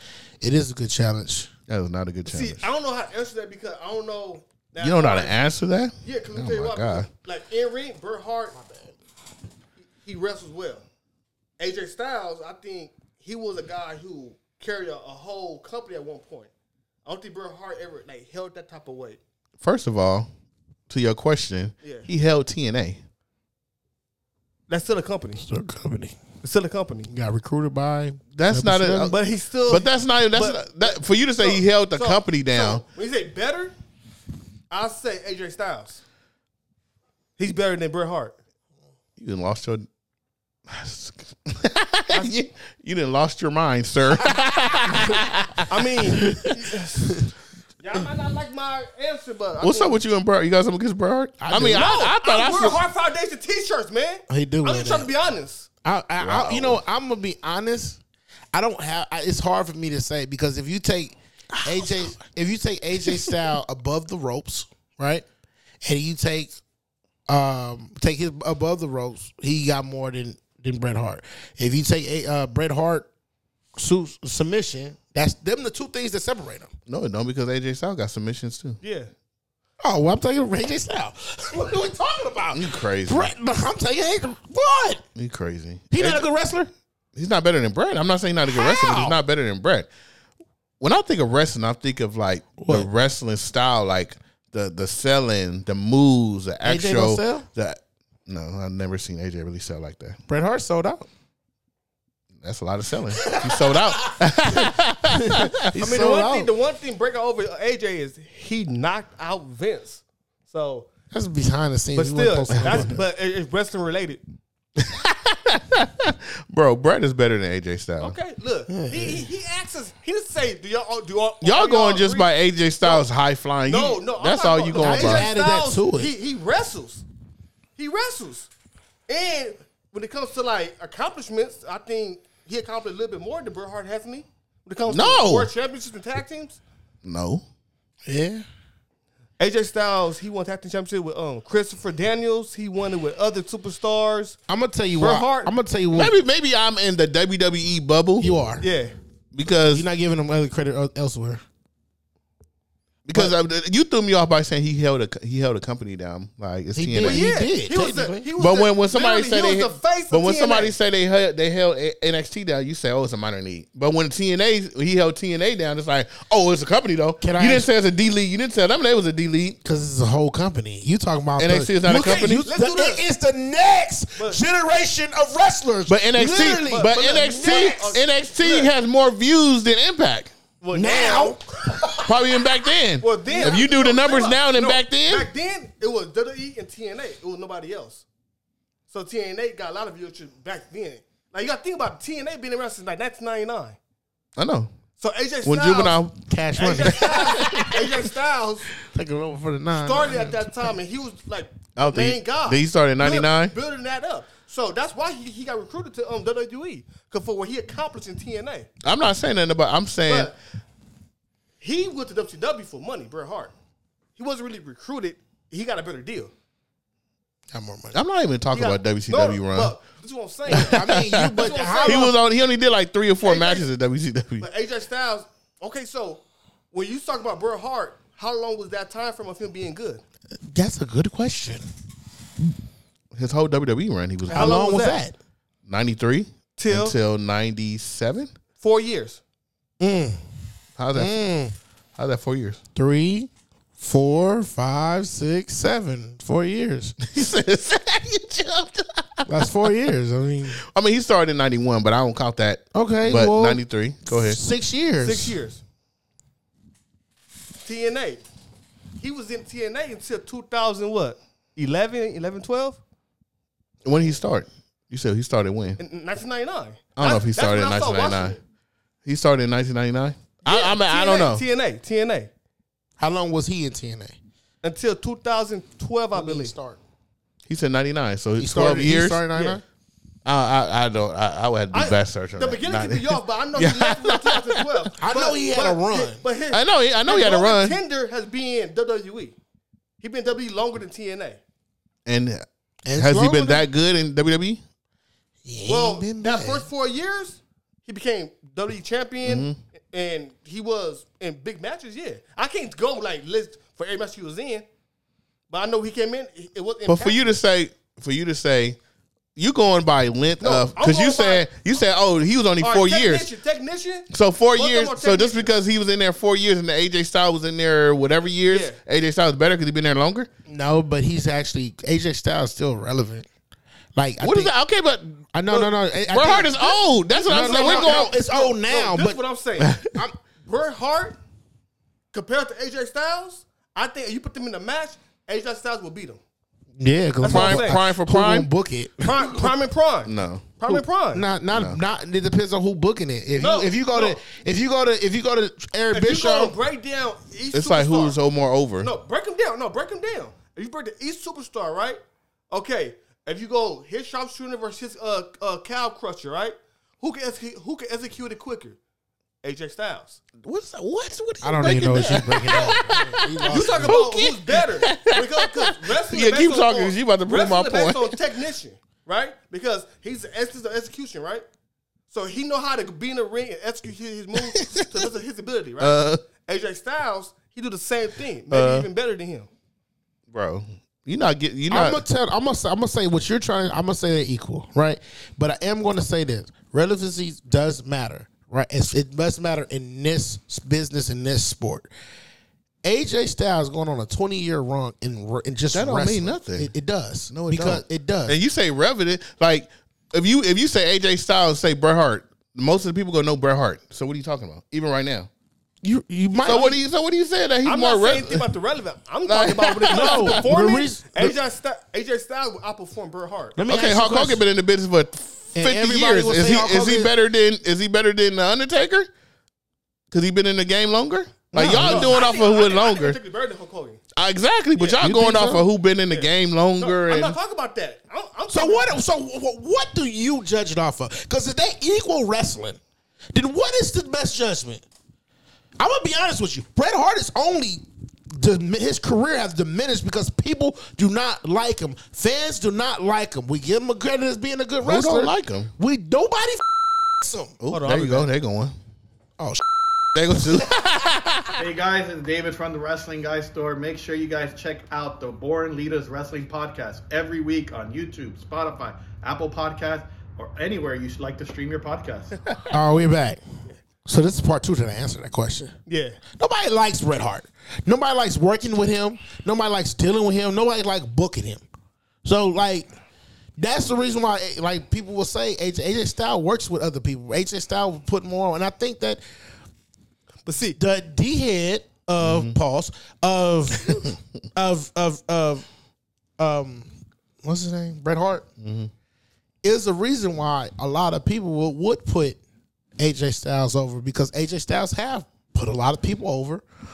It is a good challenge. That is not a good See, challenge. I don't know how to answer that because I don't know. That you don't know how part. to answer that. Yeah, because Oh let me tell you my why. God. Like in ring, Bret Hart, he wrestles well. AJ Styles, I think he was a guy who carried a, a whole company at one point. I don't think Bret Hart ever like held that type of weight. First of all, to your question, Yeah. he held TNA. That's still a company. Still company. It's still a company. Got recruited by. That's not a. WCW? But he's still. Uh, but that's not. That's but- not, that for you to say he held the so- company so, down. when you say better, I say AJ Styles. He's better than Bret Hart. you didn't lost your. you, you didn't lost your mind, sir. I mean, y'all might not like my answer, but I What's mean, up with you and Bret? You guys up against Bret Hart? I, mean, I, I thought I, I'm saw- wearing Heart Foundation T-shirts, man. uh, He do I'm wear just that. trying to be honest. I, I, I, you know, I'm gonna be honest. I don't have. I, it's hard for me to say because if you take AJ, if you take AJ Style above the ropes, right, and you take, um, take his above the ropes, he got more than than Bret Hart. If you take a uh, Bret Hart su- submission, that's them the two things that separate them. no, it don't because AJ Styles got submissions too. Yeah. Oh, well, I'm taking AJ Style. what are we talking about? You crazy? Bret, I'm taking AJ. What? You crazy? He not a good wrestler. He's not better than Brett. I'm not saying he's not a good wrestler, but How? he's not better than Brett. When I think of wrestling, I think of like the What? wrestling style, like the the selling, the moves, the AJ actual. don't sell? The, no, I've never seen AJ really sell like that. Bret Hart sold out. That's a lot of selling. He sold out. I mean, the one, thing, the one thing breaking over AJ is he knocked out Vince. So, That's behind the scenes. but You weren't still, supposed to that's, know that. but it- it's wrestling related. Bro, Brett is better than AJ Styles. Okay, look, he, he, he asks us. He didn't say, "Do y'all do y'all, Y'all all going just agree?" by AJ Styles high flying. You- Oh, No, no, I'm That's not all you going AJ just by. added that Styles, to it. He, he wrestles, he wrestles, and when it comes to like accomplishments, I think he accomplished a little bit more than Bret Hart, hasn't he? When it comes No. to world championships and tag teams, No. yeah. AJ Styles he won tag team championship with um Christopher Daniels. He won it with other superstars. I'm gonna tell you Bret why. Hart- I'm gonna tell you why. Maybe maybe I'm in the WWE bubble. You are. Yeah, because You're not giving them other credit el- elsewhere. because I, you threw me off by saying he held a he held a company down like it's He TNA. did. He yeah, did, was the, technically. he was But the- when, when somebody say literally, they he was the face but of when TNA. somebody say they held, they held A- NXT down, you say oh it's a minor league. But when TNA he held TNA down, it's like oh it's a company though. Can you I didn't ask- say it's a D league. You didn't tell them they was a D league. Because it's a whole company. You talking about NXT is not a Look at company? you- Let's the- do this. It's the next But- generation of wrestlers. But NXT, Literally. but, but look, NXT, next. NXT Look. has more views than Impact. Well, now, Probably even back then. Well, then if you do the numbers No, now than no, back then, back then it was WWE and TNA. It was nobody else. So TNA got a lot of viewership back then. Now you got to think about TNA being around since like 1999. I know So AJ Styles, when Juvenile cash money. AJ Styles, AJ Styles Take it over for the nine. started at that time, and he was like Oh, did he- main guy. did he start in Build- 99? building that up. So that's why he, he got recruited to um, WWE because for what he accomplished in TNA. I'm not saying nothing about. I'm saying But he went to WCW for money, Bret Hart. He wasn't really recruited. He got a better deal. Got more money. I'm not even talking Yeah. about WCW No, run. but This is what I'm saying. I mean, you- but That's what I'm how- saying. he was on. He only did like three or four Hey, matches at WCW. but AJ Styles. Okay, so when you talk about Bret Hart, how long was that time frame of him being good? That's a good question. His whole WWE run, he was How long was that? 93 Till? until 97. Four years. How's that? Mm. How's that? Four years. Three, four, five, six, seven. Four years. He says you jumped. That's four years. I mean, I mean, he started in 91, but I don't count that. okay. but well, 93. Go ahead. Six years. Six years. TNA. He was in TNA until 2000 what? 11, 11, 12? When did he start? You said he started when? In 1999. I don't know if he That's- that's started in when I started 1999. watching it. He started in 1999. I, I, mean, I don't TNA, know. TNA, TNA. How long was he in TNA? Until 2012, I believe. start. He said 99, so He 12 started. years. He started 99? I, I, I don't. I, I would have to do I- fast search on The that. beginning Not- could be off, but I know he left in 2012. I But- know he had a but- run. But his, I know. He, I know he had a run. Tinder has been WWE. He been WWE longer than TNA. And And has he longer been than- that good in E? WWE? He ain't Well, been that bad. first four years, he became WWE champion, Mm-hmm. and he was in big matches. Yeah, I can't go like list for every match he was in, but I know he came in. It was But for you to say, for you to say, you going by length of I'm because you going said you said oh he was only All right, four technician, years. Technician. So four Both of years. them are So technicians. just because he was in there four years and the AJ Styles was in there whatever years, Yeah. AJ Styles better because he been there longer. No, but he's actually AJ Styles is still relevant. Like I What is think- that? Okay, but I know, no, no. I, I think- Bret Hart is old. That's what No, I'm no, saying. no, We're no, going. It's old No, now, this but is what I'm saying. I'm, Bret Hart compared to AJ Styles, I think you put them in a match, AJ Styles will beat him. yeah, because what I'm Prime, saying. prime for prime. book it. Prime, prime and prime. No. prime and prime. Not, not, not. It depends on who booking it. If No, you, if you go no. to, if you go to, if you go to Eric if you go Bischoff, and break down each It's like superstar- who's more over. No, break them down. No, break them down. If you break the East Superstar, right? Okay. If you go his sharpshooter versus his uh, uh, cow crusher, right? Who can execute, who can execute it quicker? AJ Styles. What's what's what? I don't even know what she's breaking You up. talking about who's better? Because 'cause wrestling Yeah, is based keep on- talking, on- 'cause you about to prove my wrestling is point. Based on technician, right? Because he's the essence of execution, right? So he know how to be in the ring and execute his moves to the best of his ability, right? Uh-huh. AJ Styles, he do the same thing, maybe Uh. even better than him. bro. You're not getting. You're not. I'm gonna tell. I'm gonna. I'm gonna say what you're trying. I'm gonna say they're equal, right? But I am gonna say this: relevancy does matter, right? It's, it must matter in this business in this sport. AJ Styles going on a 20 year run in, re- in just That don't mean wrestling. nothing. It, it does. No, it because don't. it does. and you say revenant, like if you if you say AJ Styles, say Bret Hart, most of the people gonna know Bret Hart. So what are you talking about? Even right now. You you might. So what do you? So what do you saying that he's I'm not more saying relevant? anything about the relevant. I'm talking about when it comes to performance. AJ, Styles, AJ Styles will outperform Bret Hart. Let me ask Okay, you a Hulk Hogan question. been in the business for fifty everybody years. will Is say he Hulk is he Hogan- better than is he better than the Undertaker? Because he been in the game longer. Like No, y'all no. doing I off think- of I who think- I think longer? Triple H better than Hulk Hogan. Uh, Exactly, but y'all You going think off so? of who been in the game No, longer. I'm and not talking about that. I'm, I'm So talking- what? So wh- what do you judge it off of? Because if they equal wrestling, then what is the best judgment? I'm gonna be honest with you. Bret Hart is only dim- his career has diminished because people do not like him. Fans do not like him. We give him a credit as being a good don't wrestler. like him? We nobody f- him. Ooh, there you go. They going. Oh, sh- They go. Hey guys, it's David from the Wrestling Guy Store. Make sure you guys check out the Born Leaders Wrestling Podcast every week on YouTube, Spotify, Apple Podcast, or anywhere you should like to stream your podcast. all right, we're back. So this is part two to the answer to that question. Yeah. Nobody likes Bret Hart. Nobody likes working with him. Nobody likes dealing with him. Nobody likes booking him. So like, that's the reason why eh, like people will say AJ, AJ Style works with other people. AJ Style will put more on, and I think that But see, Mm-hmm. the D head of Pulse of of of of um what's his name Bret Hart is the reason why a lot of people would, would put AJ Styles over because AJ Styles have put a lot of people over,